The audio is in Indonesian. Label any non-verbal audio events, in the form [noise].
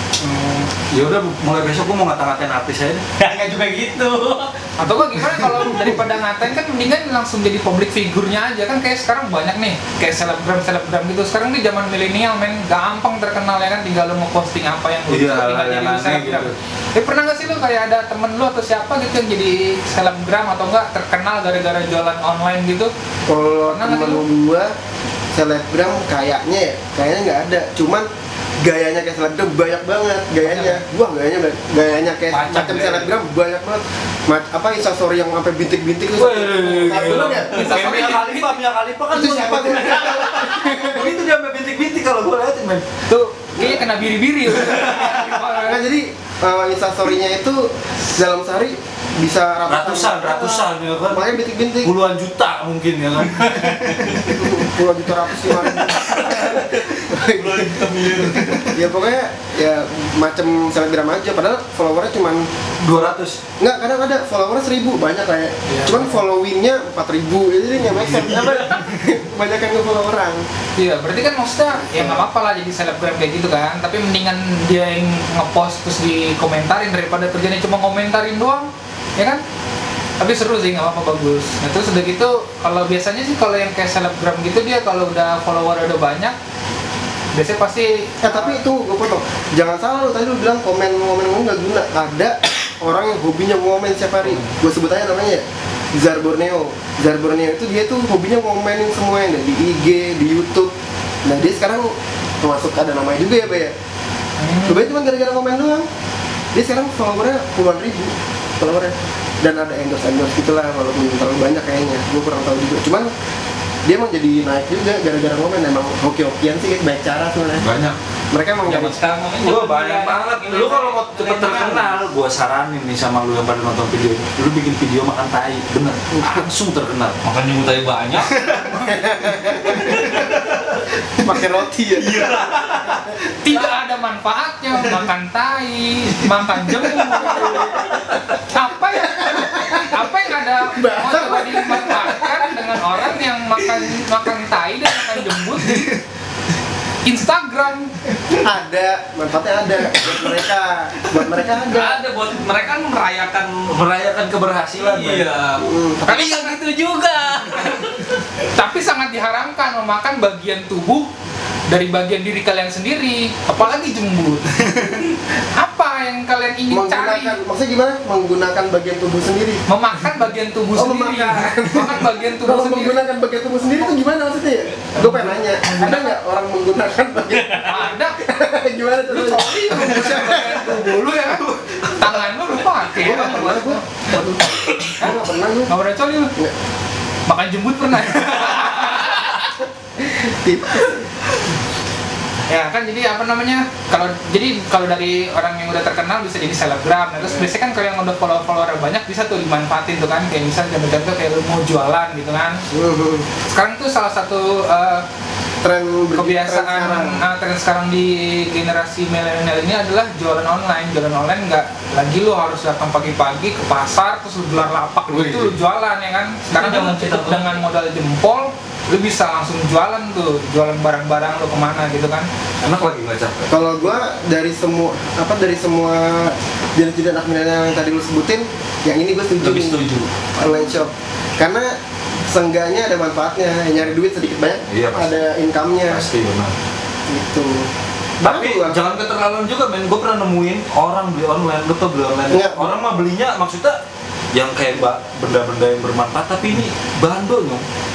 Hmm. Ya udah mulai besok gua mau ngata-ngatain artis aja. deh. nggak juga gitu atau gak gimana kalau daripada ngatain kan mendingan langsung jadi public figurnya aja. Kan kayak sekarang banyak nih kayak selebgram selebgram gitu. Sekarang di zaman milenial men gampang terkenal ya kan tinggal lu mau posting apa yang lu Iya, tinggal jadi selebgram. gitu. eh pernah gak sih lu kayak ada temen lu atau siapa gitu yang jadi selebgram atau enggak terkenal gara-gara jualan online gitu? Kalau temen gua selebgram kayaknya ya kayaknya nggak ada. Cuman gayanya kayak selebgram banyak banget gayanya. Wah gayanya gayanya kayak Macam macam gaya. selebgram banyak banget. Ma- apa instastory yang sampai bintik-bintik itu. Belum ya? Kayak Mia Khalifa, Mia Khalifa kan itu siapa? tuh Begitu dia sampai bintik-bintik kalau gua liatin men. tuh. Kayaknya kena biri-biri nah jadi uh, instastorynya itu dalam sehari bisa Ratusan, ratusan ya kan. makanya bintik-bintik. Puluhan juta mungkin ya kan. [laughs] puluhan juta ratus lima [laughs] ya pokoknya ya macam selebgram aja padahal followernya cuman 200. Nggak, kadang ada followernya seribu banyak kayak Iya. cuman followingnya empat ribu jadi nggak make sense [laughs] apa banyak yang nge-follow orang Iya, berarti kan maksudnya ya nggak apa-apa lah jadi selebgram kayak gitu kan. Tapi mendingan dia yang ngepost terus dikomentarin daripada kerjanya cuma komentarin doang, ya kan? Tapi seru sih, nggak apa-apa bagus. Nah terus udah gitu, kalau biasanya sih kalau yang kayak selebgram gitu dia kalau udah follower udah banyak, biasanya pasti eh tapi itu gue potong. Jangan salah lu tadi lu bilang komen komen ngomong nggak guna. Ada orang yang hobinya ngomen setiap hari. Gue sebut aja namanya ya, Zar Borneo. Zar Borneo itu dia tuh hobinya ngomenin semua yang ada di IG di YouTube. Nah dia sekarang termasuk ada namanya juga ya Bay ya? Hmm, Sebenarnya cuma gara-gara komen doang. Dia sekarang followernya puluhan ribu followernya. Dan ada endorse endorse gitulah walaupun terlalu banyak kayaknya. Gue kurang tahu juga. Cuman dia emang jadi naik juga gara-gara komen emang hoki-hokian sih baik cara sebenarnya. Banyak. Mereka emang nyari sekarang zaman banyak banget. Lu kalau mau cepet terkenal, gua saranin nih sama lu yang pada nonton video ini. Lu bikin video makan tai, bener. Langsung terkenal. makanya mutai banyak [laughs] pakai roti ya. tidak ada manfaatnya makan tai, makan jenguk. Apa ya? Apa yang ada dengan orang yang makan makan tai dan makan jembut di Instagram? ada manfaatnya ada buat mereka buat mereka ada ada buat mereka kan merayakan merayakan keberhasilan iya Hmm, tapi nggak gitu juga [laughs] Tapi sangat diharamkan memakan bagian tubuh dari bagian diri kalian sendiri, apalagi jembut. [laughs] Kalian ingin cari? menggunakan maksudnya gimana menggunakan bagian tubuh sendiri Memakan bagian tubuh Oh, sendiri. memakan. [laughs] Makan bagian tubuh kalau sendiri. menggunakan bagian tubuh sendiri itu gimana maksudnya ya gue pengen nanya ada nggak orang menggunakan bagian Ada. [laughs] gimana Lu contohnya coli lu bagian tubuh lu ya. Tangan lu lu pakai. gue nggak pernah gue nggak pernah gue Nggak pernah coli lu. Makan jembut pernah. [laughs] Tip. Ya kan jadi apa namanya kalau jadi kalau dari orang yang udah terkenal bisa jadi selebgram nah, terus biasanya kan kalau yang udah follow follower banyak bisa tuh dimanfaatin tuh kan kayak misalnya contoh-contoh kayak lu mau jualan gitu kan sekarang tuh salah satu eh, tren kebiasaan tren sekarang. ah, tren sekarang di generasi milenial ini adalah jualan online jualan online nggak lagi lu harus datang pagi-pagi ke pasar terus lu gelar lapak Wih. itu lu jualan ya kan sekarang zaman dengan, kita tuh. dengan modal jempol lu bisa langsung jualan tuh jualan barang-barang lu ke mana gitu kan enak lagi nggak capek Kalau gua dari semua apa dari semua jenis-jenis anak milenial yang tadi lu sebutin, yang ini gue setuju. lebih setuju Online shop. Karena seenggaknya ada manfaatnya, nyari duit sedikit banyak, Iya, pasti. ada income-nya pasti benar gitu. tapi lah. jangan keterlaluan juga men gue pernah nemuin orang beli online tau beli online Enggak. orang mah belinya maksudnya yang kayak ba- benda-benda yang bermanfaat tapi ini bando nyong.